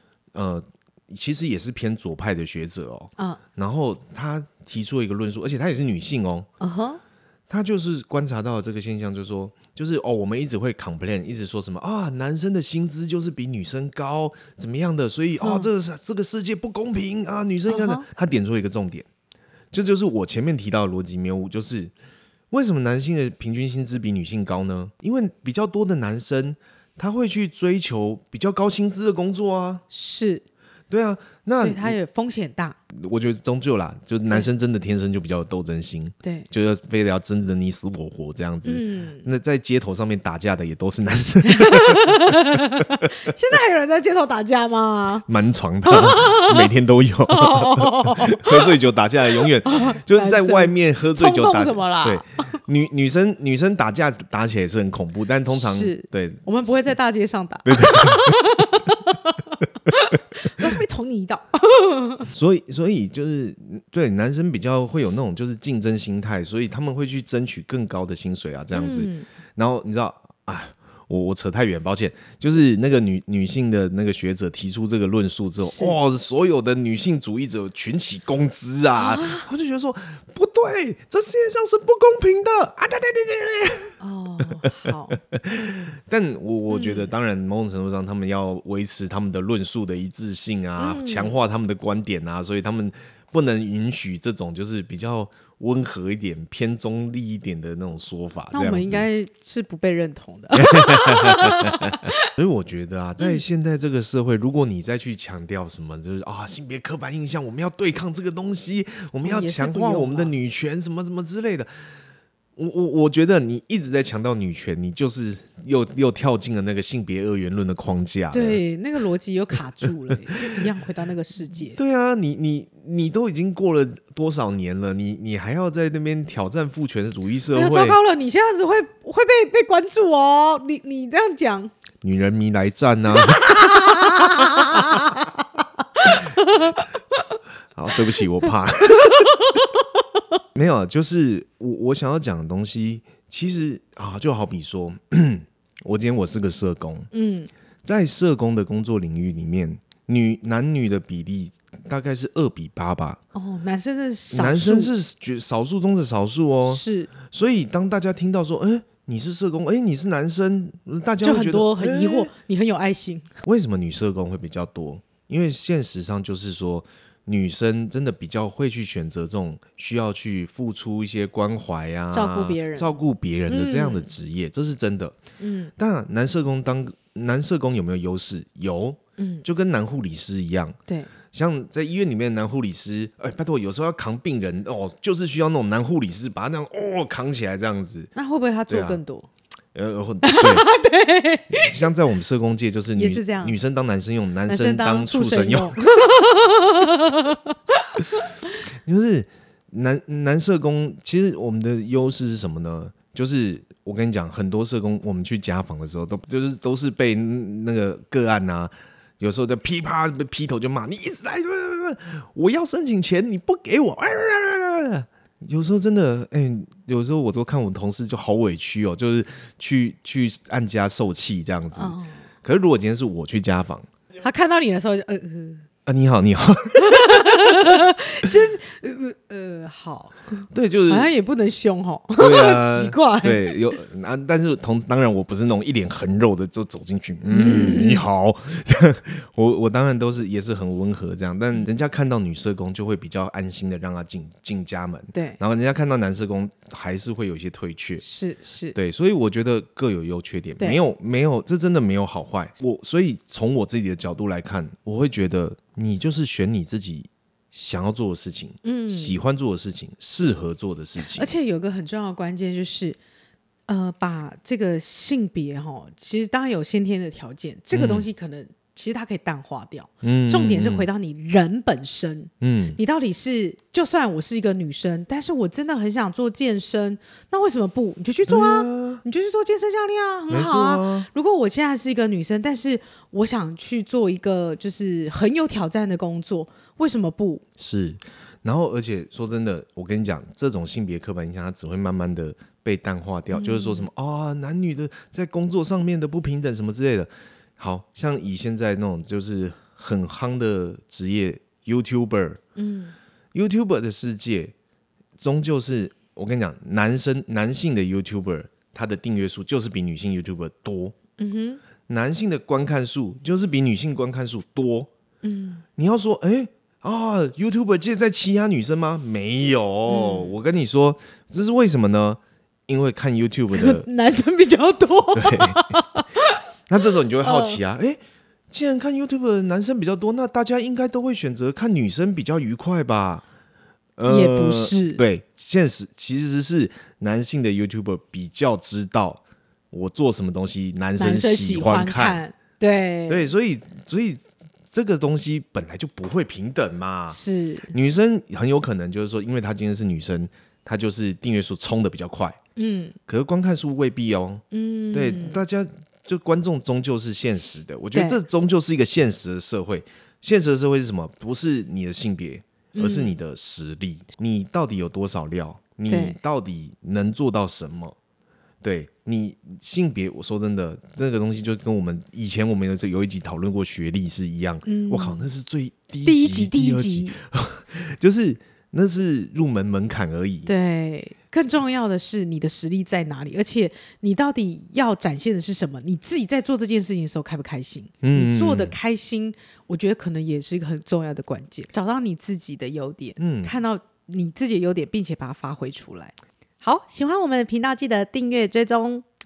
呃，其实也是偏左派的学者哦，嗯然后他提出了一个论述，而且她也是女性哦，嗯哼，他就是观察到这个现象，就是说，就是哦，我们一直会 complain，一直说什么啊，男生的薪资就是比女生高，怎么样的，所以哦，这个是这个世界不公平啊，女生应该嗯的哼。他点出一个重点，这就是我前面提到的逻辑谬误，就是为什么男性的平均薪资比女性高呢？因为比较多的男生他会去追求比较高薪资的工作啊，是对啊，那所以他也风险大。我觉得终究啦，就是男生真的天生就比较有斗争心， 对，就要非得要争得你死我活这样子。嗯，那在街头上面打架的也都是 男生，现在还有人在街头打架吗？蛮床的，每 天都有。喝醉酒打架的永远就是在外面喝醉酒打哦冲动什么啦架。对，女女生女生打架打起来也是很恐怖，但通常是对我们不会在大街上打， 我会被捅你一刀。所以，所以就是对男生比较会有那种就是竞争心态，所以他们会去争取更高的薪水啊，这样子。然后你知道啊，我我扯太远，抱歉。就是那个女女性的那个学者提出这个论述之后，是哇、所有的女性主义者群起攻之啊！我就觉得说不对，这世界上是不公平的啊！对对对对哦，对。好，但我我觉得，嗯当然某种程度上，他们要维持他们的论述的一致性啊，嗯强化他们的观点啊，所以他们不能允许这种就是比较温和一点、偏中立一点的那种说法。 那这我样们子应，该是不被认同的。所以我觉得嗯啊，在现在这个社会，如果你再去强调什么，就是啊性别刻板印象，我们要对抗这个东西，我们哦要也是强不化用我们的啦女权，什么什么之类的。我我我觉得你一直在强调女权，你就是又又跳进了那个性别二元论的框架了。对，那个逻辑又卡住了， 就一样回到那个世界。对啊，你你你都已经过了多少年了，你你还要在那边挑战父权主义社哎呦，糟会，糕了！你这样子会会被被关注哦。你你这样讲，女人迷来战啊呐、 好，对不起，我怕。 没有，啊就是我我想要讲的东西，其实啊，就好比说，我今天我是个社工，嗯，在社工的工作领域里面，女男女的比例大概是二比八吧，哦，男生是少数男生是绝少数中的少数哦，是所以当大家听到说，哎、你是社工，哎、你是男生，大家就会觉很得多很疑惑诶，你很有爱心，为什么女社工会比较多？因为现实上就是说，女生真的比较会去选择这种需要去付出一些关怀呀、照顾别人照顾别人的这样的职业，这是真的。嗯，但男社工当男社工有没有优势？有，嗯，就跟男护理师一样，对，像在医院里面的男护理师，哎、拜托，有时候要扛病人哦，就是需要那种男护理师把他那样哦扛起来这样子。那会不会他做对啊更多？ 呃，或对，像在我们社工界，就是女也是这样女生当男生用，男生生当畜畜生生用，，就是男男社工。其实我们的优势是什么呢？就是我跟你讲，很多社工我们去家访的时候，都就是都是被那个个案啊，有时候在噼啪被劈头就骂，你一直来，我要申请钱，你不给我， 哎哎哎哎有时候真的，哎、有时候我都看我同事就好委屈哦，就是去去按家受气这样子。哦，可是如果今天是我去家访 他看到你的时候就呃呃，啊，你好，你好， 先呃呃好，对，就是好像也不能凶哦，对啊，奇怪对，有啊，但是同当然我不是那种一脸横肉的就走进去，嗯，你好， 我我当然都是也是很温和这样，但人家看到女社工就会比较安心的让她进进家门，对，然后人家看到男社工还是会有一些退却。是是，对，所以我觉得各有优缺点，对没有没有，这真的没有好坏。我所以从我自己的角度来看，我会觉得你就是选你自己想要做的事情，嗯，喜欢做的事情，适合做的事情而。且有一个很重要的关键就是，呃，把这个性别哈，其实当然有先天的条件，这个东西可能、其实它可以淡化掉。嗯重点是回到你人本身，嗯，你到底是就算我是一个女生，但是我真的很想做健身，那为什么不？你就去做啊，你就去做健身教练啊，哎没很错好啊。如果我现在是一个女生，但是我想去做一个就是很有挑战的工作，为什么不？是。然后，而且说真的，我跟你讲，这种性别刻板印象，它只会慢慢的被淡化掉。就是说什么啊、男女的在工作上面的不平等什么之类的。好像以现在那种就是很夯的职业 YouTuber，嗯， YouTuber 的世界，终究是我跟你讲，男生男性的 YouTuber 他的订阅数就是比女性 YouTuber 多，嗯男性的观看数就是比女性观看数多。嗯，你要说，哎、啊，YouTuber 界在欺压女生吗？没有，嗯我跟你说，这是为什么呢？因为看 YouTube 的哼，男生比较多。嗯那这时候你就会好奇啊，哎、既然看 YouTube 的男生比较多，那大家应该都会选择看女生比较愉快吧？呃也不是对，现实其实是男性的 YouTuber 比较知道我做什么东西，男男生喜喜欢看。看，对，对，所以所以这个东西本来就不会平等嘛。是，女生很有可能就是说，因为她今天是女生，她就是订阅数冲的比较快，嗯可是观看数未必哦。嗯，对，大家就观众终究是现实的，我觉得对这终究是一个现实的社会。现实的社会是什么？不是你的性别，嗯而是你的实力，你到底有多少料，你对到底能做到什么？对你性别，我说真的，那个东西就跟我们以前我们有这有一集讨论过学历是一样。我靠，那是最低嗯第一集、集第一二集，就是那是入门门槛而已。对。更重要的是你的实力在哪里，而且你到底要展现的是什么？你自己在做这件事情的时候开不开心？嗯你做的开心，我觉得可能也是一个很重要的关键。找到你自己的优点，嗯看到你自己的优点，并且把它发挥出来。好，喜欢我们的频道，记得订阅追踪，